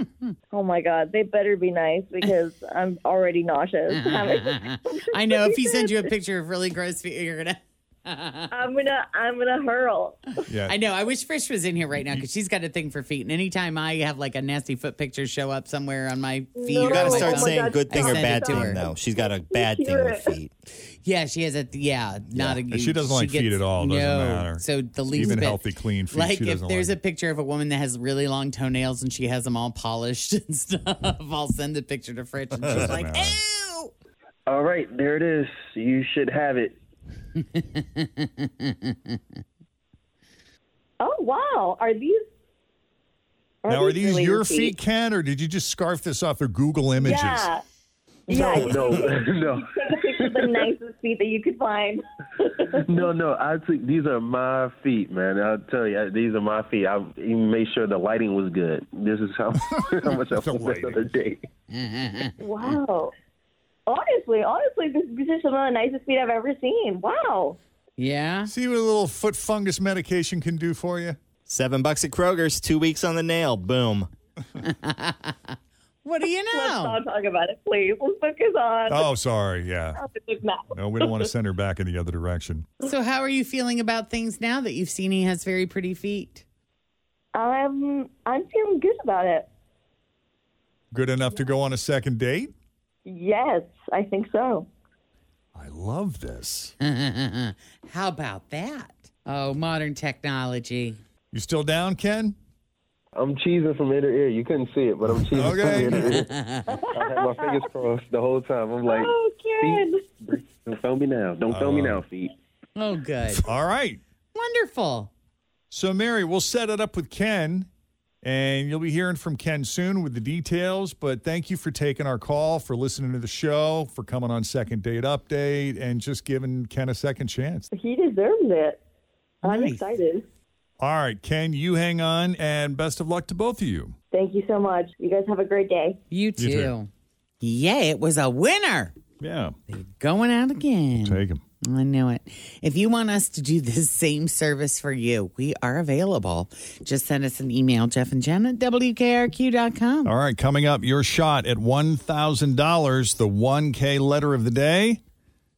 Oh my god, they better be nice because I'm already nauseous. I'm, I know if he sends you a picture of really gross feet, you're gonna. I'm gonna I'm gonna hurl. Yeah, I know. I wish Frisch was in here right now Mm-hmm. because she's got a thing for feet. And anytime I have like a nasty foot picture show up somewhere on my feet, No. You got to Oh, start oh my saying God, good thing I or sent bad it to thing, her. though. She's got a bad thing with feet. Yeah, she has a yeah, not Yeah. a. She doesn't like feet at all, No, doesn't matter. so the least Even bit- healthy, clean feet, Like she if doesn't there's like. a picture of a woman that has really long toenails and she has them all polished and stuff, I'll send the picture to Fritz and she's like, "Eh." matter. "Ew." All right, there it is. You should have it. Oh wow, are these? now, are these really your feet, Ken, or did you just scarf this off of Google Images? Yeah. No, yeah, no, no, These are the nicest feet that you could find. no, no. I took these are my feet, man. I'll tell you, I- these are my feet. I even made sure the lighting was good. This is how, how much I The felt the other lighting. day. Wow. Honestly, honestly, this, these are some of the nicest feet I've ever seen. Wow. Yeah, See what a little foot fungus medication can do for you. Seven bucks at Kroger's, two weeks on the nail. Boom. what do you Let's know? not talk about it, please. Let's focus on. Oh, sorry. Yeah. No. No, we don't want to send her back in the other direction. So, how are you feeling about things now that you've seen he has very pretty feet? Um, I'm feeling good about it. Good enough to go on a second date? Yes, I think so. I love this. how about that? Oh, modern technology. You still down, Ken? I'm cheesing from ear to ear. You couldn't see it, but I'm cheesing Okay. from ear to ear. I had my fingers crossed the whole time. I'm like, Oh, Karen. feet, don't film me now. Don't film me now, feet. Oh, good, All right. wonderful. So, Mary, we'll set it up with Ken, and you'll be hearing from Ken soon with the details. But thank you for taking our call, for listening to the show, for coming on Second Date Update, and just giving Ken a second chance. He deserves it. I'm Nice. excited. All right, Ken, you hang on, and best of luck to both of you. Thank you so much. You guys have a great day. You too. too. Yeah, it was a winner. Yeah. Going out again. Take them. I know it. If you want us to do this same service for you, we are available. Just send us an email, Jeff and Jen at WKRQ.com. All right, coming up, your shot at $1,000, the 1K letter of the day